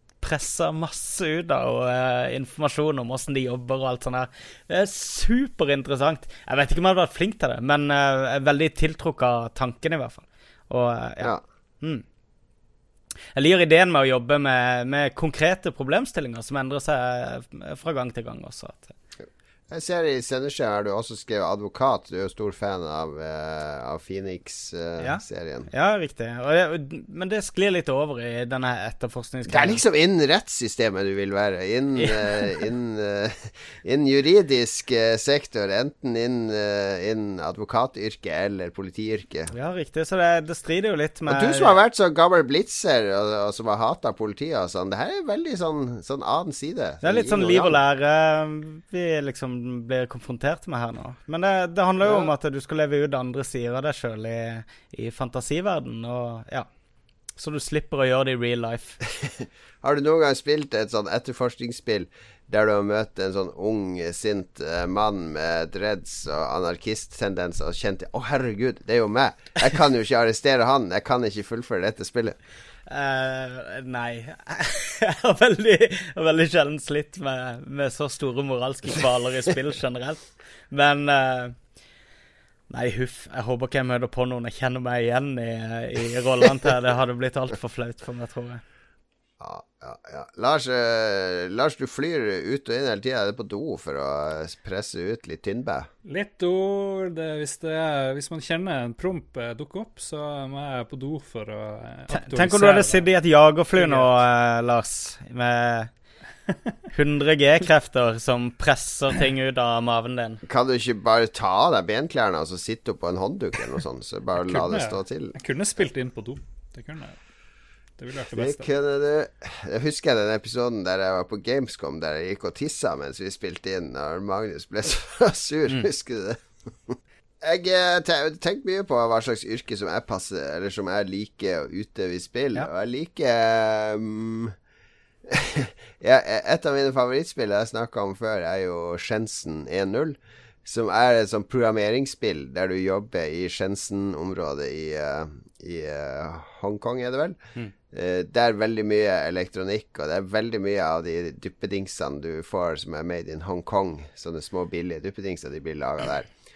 pressa masse ut av uh, informasjon om åssen de jobber og alt sånt her. Det er superinteressant. Jeg vet ikke om jeg hadde vært flink til det, men uh, er veldig tiltrukket av tanken, i hvert fall. Og ja. ja. Mm. Jeg liker ideen med å jobbe med, med, konkrete problemstillinger som endrer seg fra gang til gang også. At jeg ser i sendeskjea har du også skrevet advokat. Du er jo stor fan av, uh, av Phoenix-serien. Uh, ja. ja. riktig. Det, men det sklir litt over i denne etterforskningsgreia. Det er liksom innen rettssystemet du vil være. Innen uh, inn, inn juridisk sektor. Enten innen inn advokatyrket eller politiyrket. Ja, riktig. Så det, det, strider jo litt med Og du som har vært så gammel blitzer, og, og som har hata politiet og sånn, det her er veldig sånn, sånn annen side. Det er litt sånn liv og lære. Vi liksom blir konfrontert med her nå. Men det, det handler jo ja. om at du skal leve ut andre sider av deg sjøl i, i fantasiverden, og ja. Så du slipper å gjøre det i real life. har du noen gang spilt et sånn etterforskningsspill der du har møtt en sånn ung, sint uh, mann med dreads og anarkisttendenser og kjent Å, oh, herregud, det er jo meg. Jeg kan jo ikke arrestere han. Jeg kan ikke fullføre dette spillet. Uh, nei. jeg har veldig, veldig sjelden slitt med, med, så store moralske kvaler i spill generelt. Men uh, Nei, huff. Jeg håper ikke jeg møter på noen jeg kjenner meg igjen i, i rollene til. Det hadde blitt altfor flaut for meg, tror jeg. Ja, ja, ja. Lars, eh, Lars, du flyr ut og inn hele tida. Er det på do for å presse ut litt tynnbæ? Litt do. Det, hvis, det hvis, man kjenner en promp uh, dukke opp, så må jeg på do for å aktualisere. Tenk om du hadde sittet i et jagerfly nå, Lars, med 100 G-krefter som presser ting ut av maven din. Kan du ikke bare ta av deg benklærne og så sitte på en håndduk eller noe sånt? Så bare la det stå til? Jeg kunne spilt inn på do. Det kunne jeg. Det ville vært det beste. Du. Jeg husker den episoden der jeg var på Gamescom, der jeg gikk og tissa mens vi spilte inn, og Magnus ble så sur. Mm. Husker du det? jeg eh, tenker mye på hva slags yrke som jeg passer, eller som jeg liker å utøve i spill. Ja. Og jeg liker um, ja, Et av mine favorittspill jeg snakka om før, er jo Shensen 1.0 som er et sånt programmeringsspill der du jobber i Shenzhen-området i, uh, i uh, Hongkong, er det vel. Mm. Uh, det er veldig mye elektronikk, og det er veldig mye av de duppedingsene du får som er made in Hongkong. Sånne små, billige duppedingser de blir laga der.